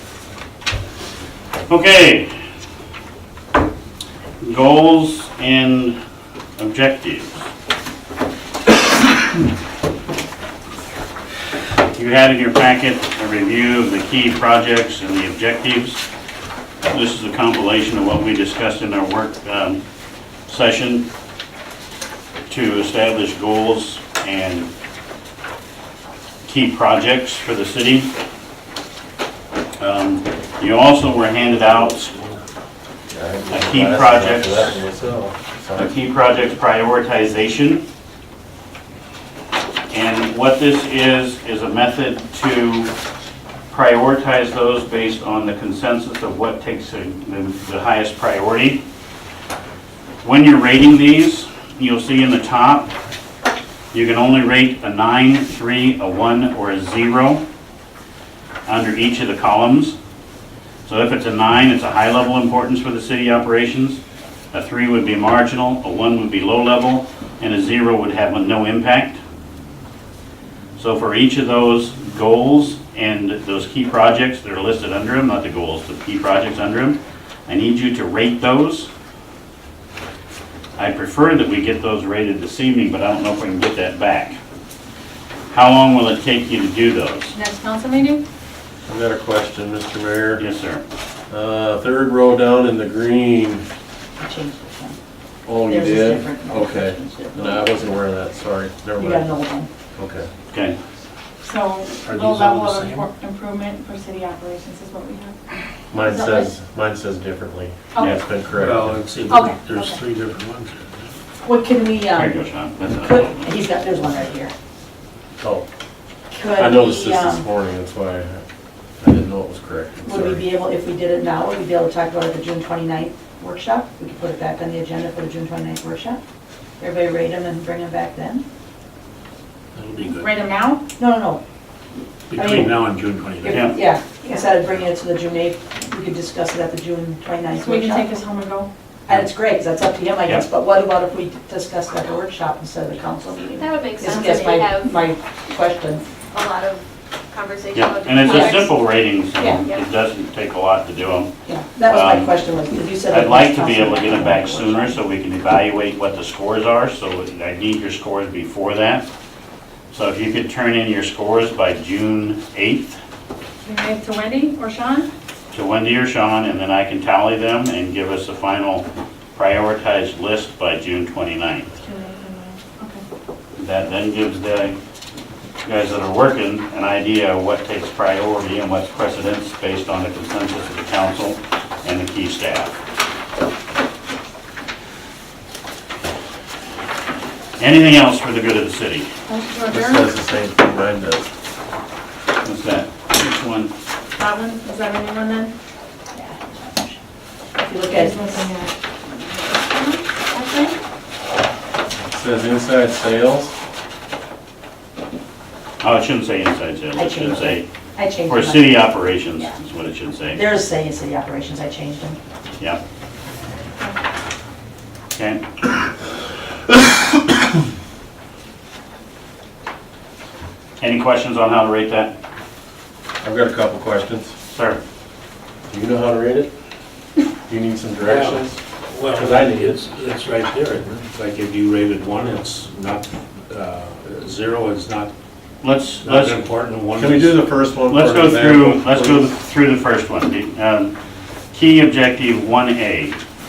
8th. Okay. Goals and objectives. You had in your packet a review of the key projects and the objectives. This is a compilation of what we discussed in our work um, session to establish goals and key projects for the city. Um, You also were handed out A key project. a Well, key project prioritization. And what this is, is a method to prioritize those based on the consensus of what takes the the highest priority. When you're rating these, you'll see in the top, you can only rate a nine, three, a one, or a zero under each of the columns. So if it's a nine, it's a high level importance for the city operations. A three would be marginal, a one would be low level, and a zero would have no impact. So for each of those goals and those key projects that are listed under them, not the goals, the key projects under them, I need you to rate those. I prefer that we get those rated this evening, but I don't know if we can get that back. How long will it take you to do those? Next council meeting? I've got a question, Mr. Mayor. Yes, sir. Uh, third row down in the green. I changed this one. Oh, you Theirs is did? different. Okay. No, I wasn't aware of that, sorry. Never You got an mind. old one. Okay. Okay. So, Are low these all level the of same? impor- improvement for city operations is what we have. Mine Is that says, mine says differently. Oh. Okay. It's been Well, corrected. and see, Okay, there's okay. three different ones. here. What can we, There you um, go, Sean. That's not a could, problem. he's got, there's one right here. Oh, Could I noticed we, this um, this morning, that's why I I didn't know it was corrected, Would we sorry. be able, if we did it now, would we be able to talk about it at the June 29th workshop? We could put it back on the agenda for the June 29th workshop? Everybody rate them and bring them back then? That'll be good. Rate them now? No, no, no, Between now and June 29th. Yeah. yeah, instead of bringing it to the June 8th, we could discuss it at the June 29th So we can take workshop. this home and go? And it's great, because that's up to him, I guess, Yeah. but what about if we discuss that at the workshop instead of the council meeting? That would make Is- sense, Is and you my, have my question. a lot of conversation Yeah, about. and it's a different topics. simple rating, so Yeah. it doesn't take a lot to do them. Yeah, that was my Um, question, was, because you said. I'd that like to Council be able to get them back Member- sooner so we can evaluate what the scores are, so I need your scores before that. So if you could turn in your scores by June 8th Can we give it to Wendy or Sean? to Wendy or Sean, and then I can tally them and give us a final prioritized list by June 29th. Okay. That then gives the guys that are working an idea of what takes priority and what's precedence based on the consensus of the council and the key staff. Anything else for the good of the city? Motion to This adjourn? says the same thing mine does. What's that? Which one? That one, is that a new one then? If you look at, Okay. It says inside sales. Oh, it shouldn't say inside sales. I It should changed say, I changed for them. city operations Yeah. is what it should say. There's saying city operations, I changed them. Yeah. Okay. Any questions on how to rate that? I've got a couple questions. Sir? Do you know how to rate it? Do you need some directions? Well, that is, it's right there, isn't it? Like if you rated one, it's not, uh, zero is not, Let's, not let's, important, one Can we do is. the first one? let's for go example, through, let's please? go through the first one. The, um, Key objective 1A,